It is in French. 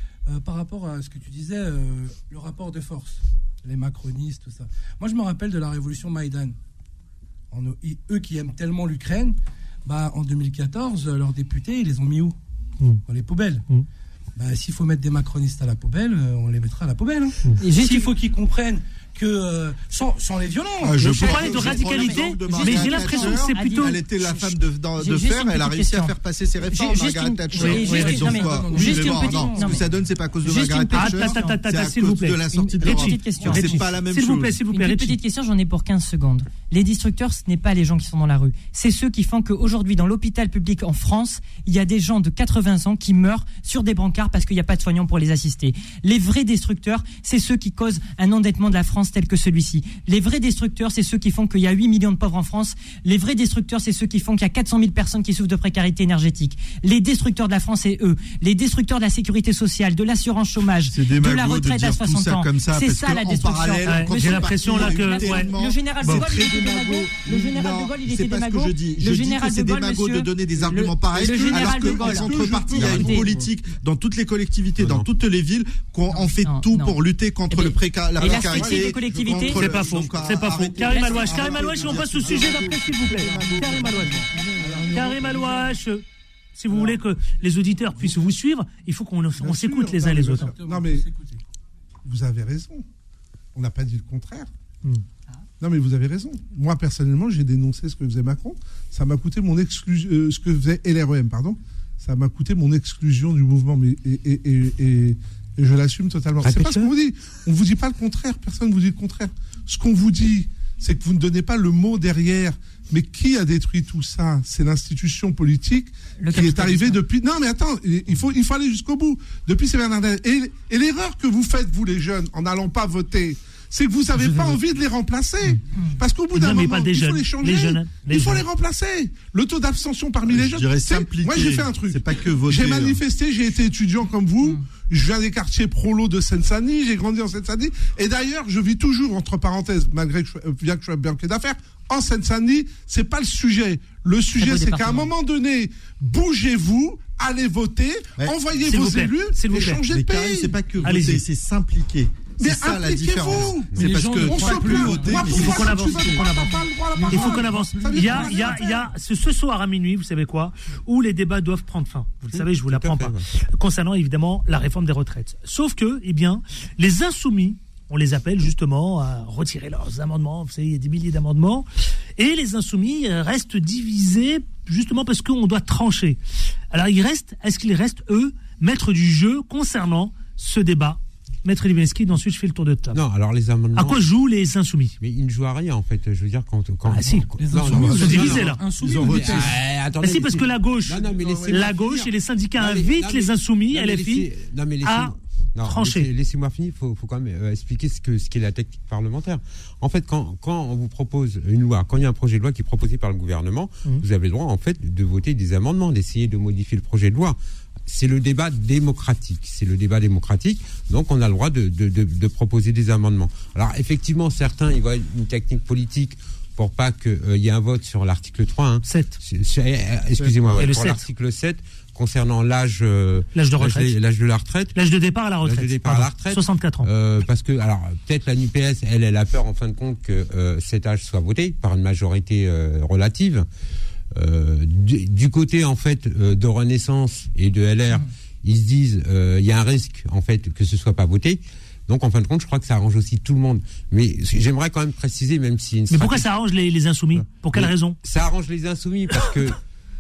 euh, par rapport à ce que tu disais, euh, le rapport de force, les macronistes, tout ça. Moi, je me rappelle de la révolution Maïdan. En- eux qui aiment tellement l'Ukraine, bah, en 2014, euh, leurs députés, ils les ont mis où? Mm. Dans les poubelles. Mm. Bah, S'il faut mettre des macronistes à la poubelle, euh, on les mettra à la poubelle. hein. Et juste- S'il faut qu'ils comprennent que, euh, sans, sans les violences, Ah, je parlais de radicalité, de mais j'ai l'impression que c'est plutôt. Elle était la femme de, de juste fer, elle a réussi à faire passer ses réformes, Margaret une- Thatcher. juste Oui, une- non, mais- Oui, juste petite- non, non, Ce que mais- ça donne, c'est pas à cause de Margaret Thatcher. s'il vous cause plaît. de la sortie de Une l'Europe. petite question. C'est pas la même S'il vous chose. plaît, s'il vous plaît, petite question, j'en ai pour 15 secondes. Les destructeurs, ce n'est pas les gens qui sont dans la rue. C'est ceux qui font qu'aujourd'hui, dans l'hôpital public en France, il y a des gens de 80 ans qui meurent sur des brancards parce qu'il n'y a pas de soignants pour les assister. Les vrais destructeurs, c'est ceux qui causent un endettement de la France tel que celui-ci. Les vrais destructeurs, c'est ceux qui font qu'il y a 8 millions de pauvres en France. Les vrais destructeurs, c'est ceux qui font qu'il y a 400 000 personnes qui souffrent de précarité énergétique. Les destructeurs de la France, c'est eux. Les destructeurs de la sécurité sociale, de l'assurance chômage, C'est de la de retraite à dire tout 60 ça ans. C'est ça la destruction. j'ai l'impression, là, que- Le général de Gaulle, il était démago. Le général de Gaulle, il c'est était démago. je dis. Le général de Gaulle, démago de monsieur, donner des le- arguments pareils, le général alors de que Gaulle. en contrepartie, il y a une politique dans toutes les collectivités, dans toutes les villes, qu'on en fait non, tout non. pour lutter contre Eh le bien, préca- la et la précarité. C'est pas faux, c'est pas faux. Karim Alouache, Karim Alouache, on passe au sujet d'après, s'il vous plaît. Karim Alouache. Karim Alouache, si vous voulez que les auditeurs puissent vous suivre, il faut qu'on s'écoute les uns les autres. Non, mais vous avez raison. On n'a pas dit le contraire. Hmm. Non, mais vous avez raison. Moi, personnellement, j'ai dénoncé ce que faisait Macron. Ça m'a coûté mon exclusion, euh, ce que faisait LREM, pardon. Ça m'a coûté mon exclusion du mouvement, mais et, et, et, et- je l'assume totalement. C'est pas ce qu'on vous dit. On vous dit pas le contraire. Personne ne vous dit le contraire. Ce qu'on vous dit, c'est que vous ne donnez pas le mot derrière. Mais qui a détruit tout ça? C'est l'institution politique Le qui est arrivée depuis. Non, mais attends, il faut, il faut aller jusqu'au bout. Depuis ces Bernardin. Et, et l'erreur que vous faites, vous les jeunes, en n'allant pas voter, c'est que vous n'avez pas envie de les remplacer. Parce qu'au bout d'un moment, pas des il faut jeunes. les changer. Les jeunes, les il faut jeunes. les remplacer. Le taux d'abstention parmi les Je jeunes. Moi, j'ai fait un truc. C'est pas que voter, J'ai hein. manifesté, j'ai été étudiant comme vous. Je viens des quartiers prolo de Seine-Saint-Denis. J'ai grandi en Seine-Saint-Denis. Et d'ailleurs, je vis toujours entre parenthèses, malgré que je, sois- bien que je sois banquier d'affaires, en Seine-Saint-Denis. C'est pas le sujet. Le sujet, c'est qu'à un moment donné, bougez-vous, allez voter, envoyez vos vous plaît, élus et changez de pays. c'est pas que Allez-y. voter, c'est s'impliquer. Mais C'est ça la différence. C'est parce que sont peux plus voter. Il faut qu'on avance. Il faut qu'on avance. Il y a, qu'on il y a, arrête. il y a ce, ce soir à minuit, vous savez quoi, où les débats doivent prendre fin. Vous le savez, je vous l'apprends pas. Concernant évidemment la réforme des retraites. Sauf que, eh bien, les insoumis, on les appelle justement à retirer leurs amendements. Vous savez, il y a des milliers d'amendements. Et les insoumis restent divisés justement parce qu'on doit trancher. Alors, il reste, est-ce qu'ils restent, eux, maîtres du jeu concernant ce débat? Maître Livinski, ensuite je fais le tour de table. Non, alors les amendements. À quoi jouent les insoumis? Mais ils ne jouent à rien en fait. Je veux dire quand. quand Ah si, quand- les non, insoumis, non, ils sont non, divisés, non, là. Insoumis, Ils ont mais- voté. Ah, attendez, si, parce que la gauche- Non, non, mais laissez-moi la finir. gauche et les syndicats Non, mais- invitent non, les insoumis, non, mais LFI, laissez- non, mais laissez- à non, trancher. laissez- Laissez-moi finir, il faut, faut quand même euh, expliquer ce que ce qu'est la technique parlementaire. En fait, quand, quand on vous propose une loi, quand il y a un projet de loi qui est proposé par le gouvernement, Mhm. vous avez le droit en fait de voter des amendements, d'essayer de modifier le projet de loi. C'est le débat démocratique. C'est le débat démocratique. Donc, on a le droit de, de, de, de proposer des amendements. Alors, effectivement, certains, ils voient une technique politique pour pas qu'il y ait un vote sur l'article 3. Hein. 7. Excusez-moi, Et ouais, le pour 7. l'article 7 concernant l'âge euh, L'âge de retraite. l'âge de la retraite L'âge de départ à la retraite. L'âge de départ à la retraite 64 ans. Euh, parce que alors peut-être la NUPS elle elle a peur en fin de compte que euh, cet âge soit voté par une majorité euh, relative Euh, du, du côté en fait euh, de Renaissance et de LR ils se disent euh, il y a un risque en fait que ce soit pas voté. Donc en fin de compte je crois que ça arrange aussi tout le monde. Mais j'aimerais quand même préciser même si une Mais pourquoi ça arrange les, les insoumis? Pour quelle mais raison? Ça arrange les insoumis parce que